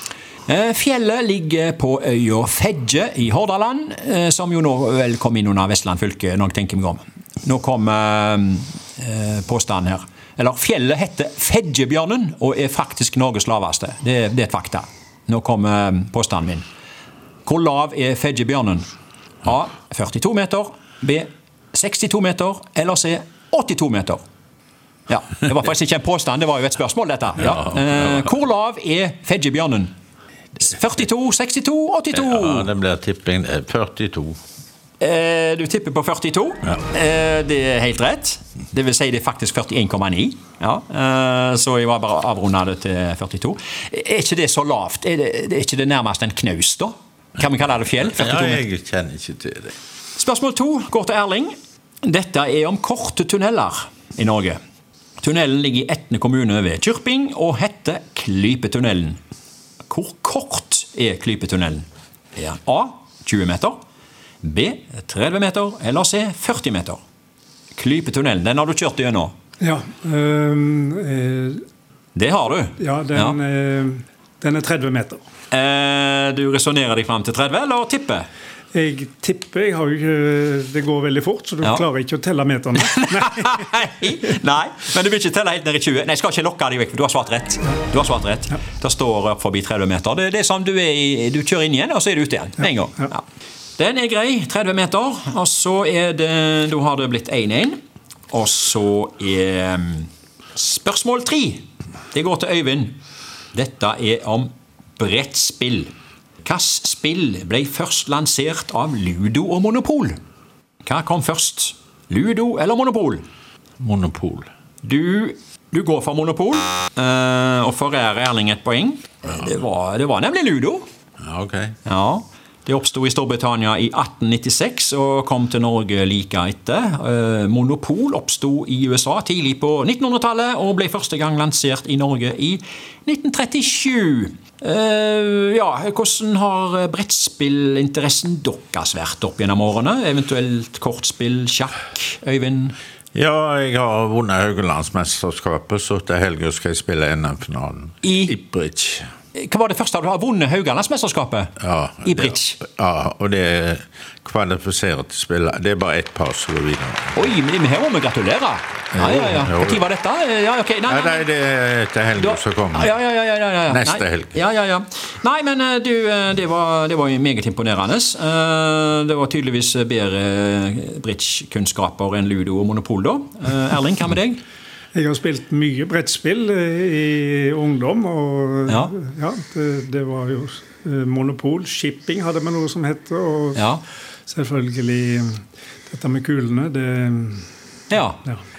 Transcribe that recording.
Eh, Fjellet ligger på øya Fedje i Hordaland, eh, som jo nå vel kom inn under Vestland fylke, når jeg tenker meg om. Nå kom eh, eh, påstanden her. Eller fjellet heter Fedjebjørnen og er faktisk Norges laveste. Det, er- det er et fakta. Nå kommer eh, påstanden min. Hvor lav er Fedjebjørnen? A. 42 meter. B. 62 meter. Eller C. 82 meter. Ja, Det var faktisk ikke en påstand, det var jo et spørsmål, dette. Ja. Eh, hvor lav er Fedjebjørnen? 42, 62, 82? Ja, det blir tipping eh, 42. Eh, du tipper på 42. Eh, det er helt rett. Det vil si det er faktisk 41,9. Ja. Eh, så jeg var bare avrunda det til 42. Er ikke det så lavt? Er det, er ikke det nærmest en knaus, da? Kan vi kalle det fjell? 42 Ja, meter. jeg kjenner ikke til det. Spørsmål to går til Erling. Dette er om korte tunneler i Norge. Tunnelen ligger i Etne kommune ved Kyrping og heter Klypetunnelen. Hvor kort er Klypetunnelen? Er den A 20 meter, B 30 meter eller C 40 meter? Klypetunnelen, den har du kjørt gjennom. Ja, øhm, eh, Det har du. ja, den, eh, den er 30 meter. Eh, Du resonnerer deg fram til 30, eller tipper? Jeg tipper jeg har jo, ikke- Det går veldig fort, så du Ja. klarer ikke å telle meterne. Nei, nei, men du vil ikke telle helt ned i 20. Nei, jeg skal ikke lokke deg vekk, for du har svart rett. Du har svart rett. Det står opp forbi 30 meter. Det, det er som du, er i, du kjører inn igjen, og så er du ute igjen med en gang. Ja. Den er grei, 30 meter, og så er det Da har det blitt 1-1. Og så er mm, spørsmål tre. Det går til Øyvind. Dette er om brettspill. Hvilket spill ble først lansert av Ludo og Monopol? Hva kom først? Ludo eller Monopol? Monopol. Du, du går for monopol, eh, og forærer Erling et poeng. Det var, det var nemlig ludo. Ja, ok. Ja, Det oppsto i Storbritannia i 1896 og kom til Norge like etter. Eh, monopol oppsto i USA tidlig på 1900-tallet og ble første gang lansert i Norge i 1937. Eh, ja, Hvordan har brettspillinteressen deres vært opp gjennom årene? Eventuelt kortspill, sjakk, Øyvind? Ja, jeg har vunnet Haugalandsmesterskapet, så til helga skal jeg spille NM-finalen. I- bridge. Hva var det første du har vunnet Haugalandsmesterskapet? Ja, I det- bridge. Ja, og det er kvalifiserte spillere. Det er bare ett par som går videre. Oi, men her må vi gratulere! Ja, ja, ja. Jo, jo. Når var dette? Eh, Ja, ok, nei, Nei, nei, nei, det er til Du helga har- som kommer. Ja, ja, ja, ja, ja, ja. Neste Nei. helg. Ja, ja, ja. Nei, men eh, du, eh, det var, det var jo meget imponerende. Eh, Det var tydeligvis bedre eh, bridge-kunnskaper enn ludo og monopol, da. Eh, Erling, hva med deg? Jeg har spilt mye brettspill eh, i ungdom, og Ja. ja, det, det var jo eh, monopol. Shipping hadde vi noe som het, og Ja. selvfølgelig dette med kulene. Det, Ja. ja.